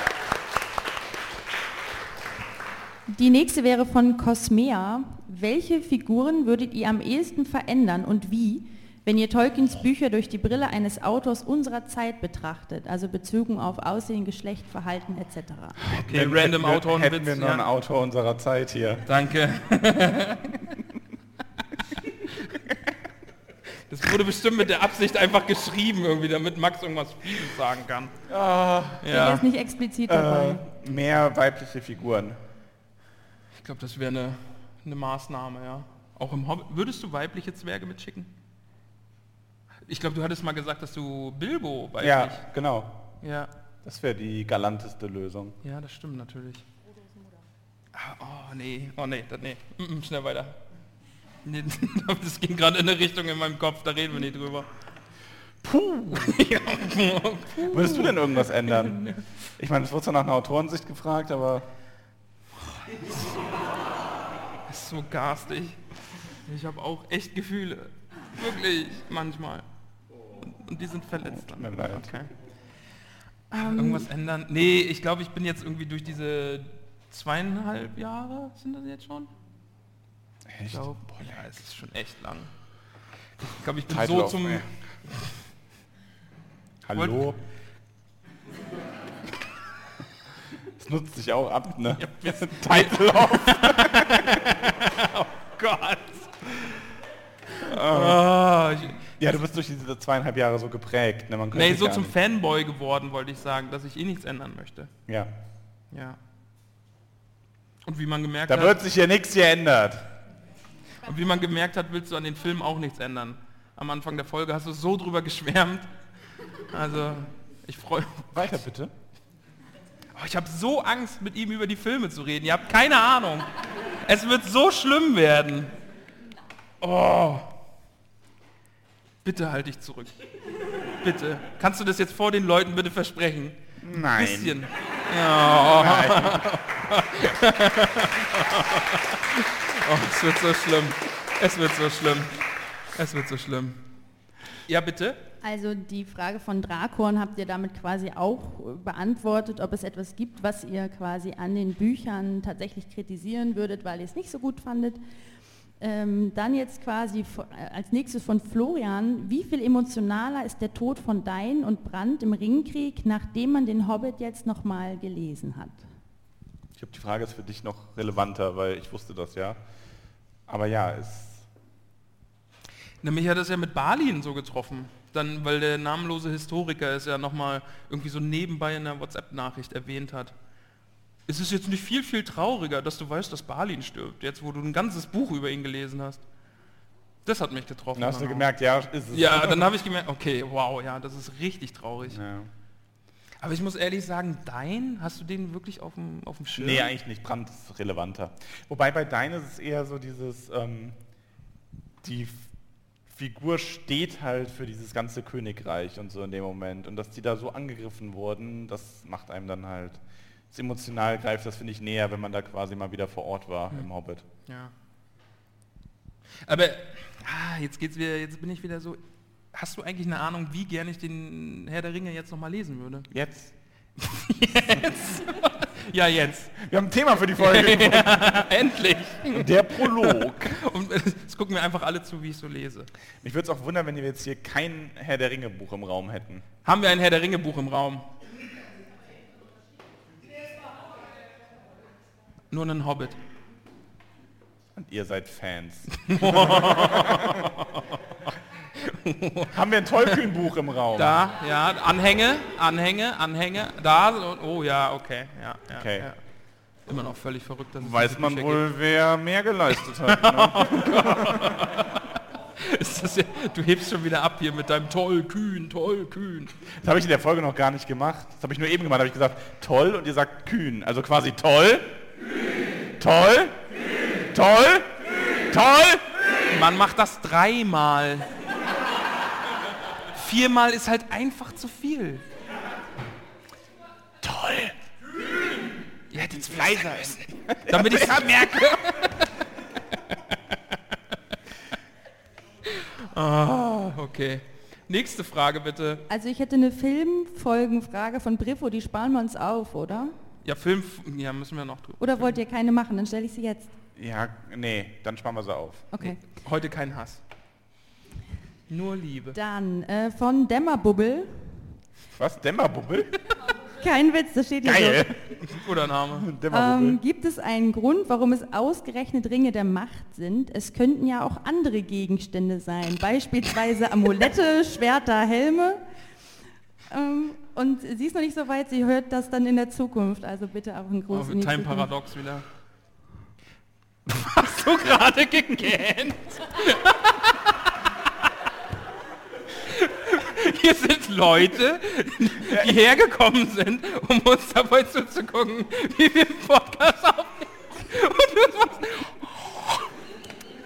Die nächste wäre von Cosmea. Welche Figuren würdet ihr am ehesten verändern und wie, wenn ihr Tolkiens Bücher durch die Brille eines Autors unserer Zeit betrachtet, also bezogen auf Aussehen, Geschlecht, Verhalten etc.? Okay, random hätten wir- Autoren Hätten wir Witz, nur ja. einen Autor unserer Zeit hier. Danke. Das wurde bestimmt mit der Absicht einfach geschrieben, irgendwie, damit Max irgendwas Fieses sagen kann. Er Ah, ja. ist nicht explizit Äh, dabei. mehr weibliche Figuren. Ich glaube, das wäre eine, eine Maßnahme, ja. Auch im Hobbit. Würdest du weibliche Zwerge mitschicken? Ich glaube, du hattest mal gesagt, dass du Bilbo weiblich. Ja, genau. Ja, Das wäre die galanteste Lösung. ja das stimmt natürlich. Ah, Oh nee, oh nee, das, nee. Mm, mm, schnell weiter. Nee, das ging gerade in eine Richtung in meinem Kopf, da reden wir nicht drüber. Würdest du denn irgendwas ändern? Ich meine, es wurde zwar nach einer Autorensicht gefragt, aber Das ist so garstig. Ich habe auch echt Gefühle. Wirklich, manchmal. Und die sind verletzt. tut mir leid. Okay. Irgendwas ändern? Nee, ich glaube, ich bin jetzt irgendwie durch diese zweieinhalb Jahre, sind das jetzt schon? Ich Echt? glaube, ja, es ist schon echt lang. Ich glaube, ich bin so Zeitlauf, zum... ey. Hallo? Das nutzt sich auch ab, ne? Ja, bis- Titel auf. Gott! Ah, ich, Ja, du bist durch diese zweieinhalb Jahre so geprägt, ne? Man könnte nee, so gar zum nicht- Fanboy geworden, wollte ich sagen, dass ich eh nichts ändern möchte. Ja. Ja. Und wie man gemerkt Da hat... wird sich hier nichts geändert. Und wie man gemerkt hat, willst du an den Film auch nichts ändern. Am Anfang der Folge hast du so drüber geschwärmt. Also, ich freue Weiter bitte. oh, Ich habe so Angst, mit ihm über die Filme zu reden. Ihr habt keine Ahnung. Es wird so schlimm werden. Oh. Bitte halt dich zurück. Bitte. Kannst du das jetzt vor den Leuten bitte versprechen? Nein. Bisschen. Oh, es wird so schlimm. Es wird so schlimm. Es wird so schlimm. Ja, bitte? Also die Frage von Drakon habt ihr damit quasi auch äh, beantwortet, ob es etwas gibt, was ihr quasi an den Büchern tatsächlich kritisieren würdet, weil ihr es nicht so gut fandet. Ähm, dann jetzt quasi vo- äh, als nächstes von Florian, wie viel emotionaler ist der Tod von Dein und Brand im Ringkrieg, nachdem man den Hobbit jetzt nochmal gelesen hat? Ich glaube, die Frage ist für dich noch relevanter, weil ich wusste das ja. Aber ja, es Na, mich hat das ja mit Balin so getroffen. Dann, weil der namenlose Historiker es ja nochmal irgendwie so nebenbei in einer WhatsApp-Nachricht erwähnt hat. Es ist jetzt nicht viel, viel trauriger, dass du weißt, dass Balin stirbt, jetzt wo du ein ganzes Buch über ihn gelesen hast. Das hat mich getroffen. dann hast du dann auch. gemerkt, ja, ist es. Ja, dann habe ich gemerkt, okay, wow, ja, das ist richtig traurig. Ja. Aber ich muss ehrlich sagen, dein, hast du den wirklich auf dem, auf dem Schirm? Nee, eigentlich nicht. Brand ist relevanter. Wobei bei Dein ist es eher so dieses, ähm, die F- Figur steht halt für dieses ganze Königreich und so in dem Moment. Und dass die da so angegriffen wurden, das macht einem dann halt, das emotional greift, das finde ich näher, wenn man da quasi mal wieder vor Ort war im Hobbit. Ja. Aber ah, jetzt geht's wieder, jetzt bin ich wieder so. Hast du eigentlich eine Ahnung, wie gerne ich den Herr der Ringe jetzt nochmal lesen würde? Jetzt? Jetzt? Ja, Jens. Wir haben ein Thema für die Folge. Endlich. Der Prolog. Und es gucken mir einfach alle zu, wie ich so lese. Mich würde es auch wundern, wenn wir jetzt hier kein Herr der Ringe Buch im Raum hätten. Haben wir ein Herr der Ringe Buch im Raum? Nur einen Hobbit. Und ihr seid Fans. haben wir ein Tollkühn-Buch im Raum? Da, ja, Anhänge, Anhänge, Anhänge, da, so, oh ja, okay, ja, ja, Okay. ja. Immer noch völlig verrückt, dass es Weiß diese man Bücher wohl, wer mehr geleistet hat. Ne? gibt. Ist das ja, du hebst schon wieder ab hier mit deinem toll, kühn, toll, kühn. Das habe ich in der Folge noch gar nicht gemacht. Das habe ich nur eben gemacht. Da habe ich gesagt, toll und ihr sagt kühn. Also quasi toll, toll, toll, toll. Man macht das dreimal. Viermal ist halt einfach zu viel. Toll. Ihr hättet es leiser müssen. Damit ich es merke. Ah, okay. Nächste Frage bitte. Also ich hätte eine Filmfolgenfrage von Briffo, die sparen wir uns auf, oder? Ja, Film, ja, müssen wir noch drüber. Oder wollt ihr keine machen? Dann stelle ich sie jetzt. Ja, nee, dann sparen wir sie auf. Okay. Heute kein Hass. Nur Liebe. Dann äh, von Dämmerbubbel. Was? Dämmerbubbel? Kein Witz, das steht hier so. Geil. Guter Name. Dämmerbubbel. Ähm, gibt es einen Grund, warum es ausgerechnet Ringe der Macht sind? Es könnten ja auch andere Gegenstände sein, beispielsweise Amulette, Schwerter, Helme. Ähm, und sie ist noch nicht so weit, sie hört das dann in der Zukunft. Also bitte auch einen Oh, großen in die Zukunft. Time-Paradox wieder. Hast du gerade gegähnt? Hier sind Leute, die hergekommen sind, um uns dabei zuzugucken, wie wir einen Podcast aufnehmen. Und du sagst,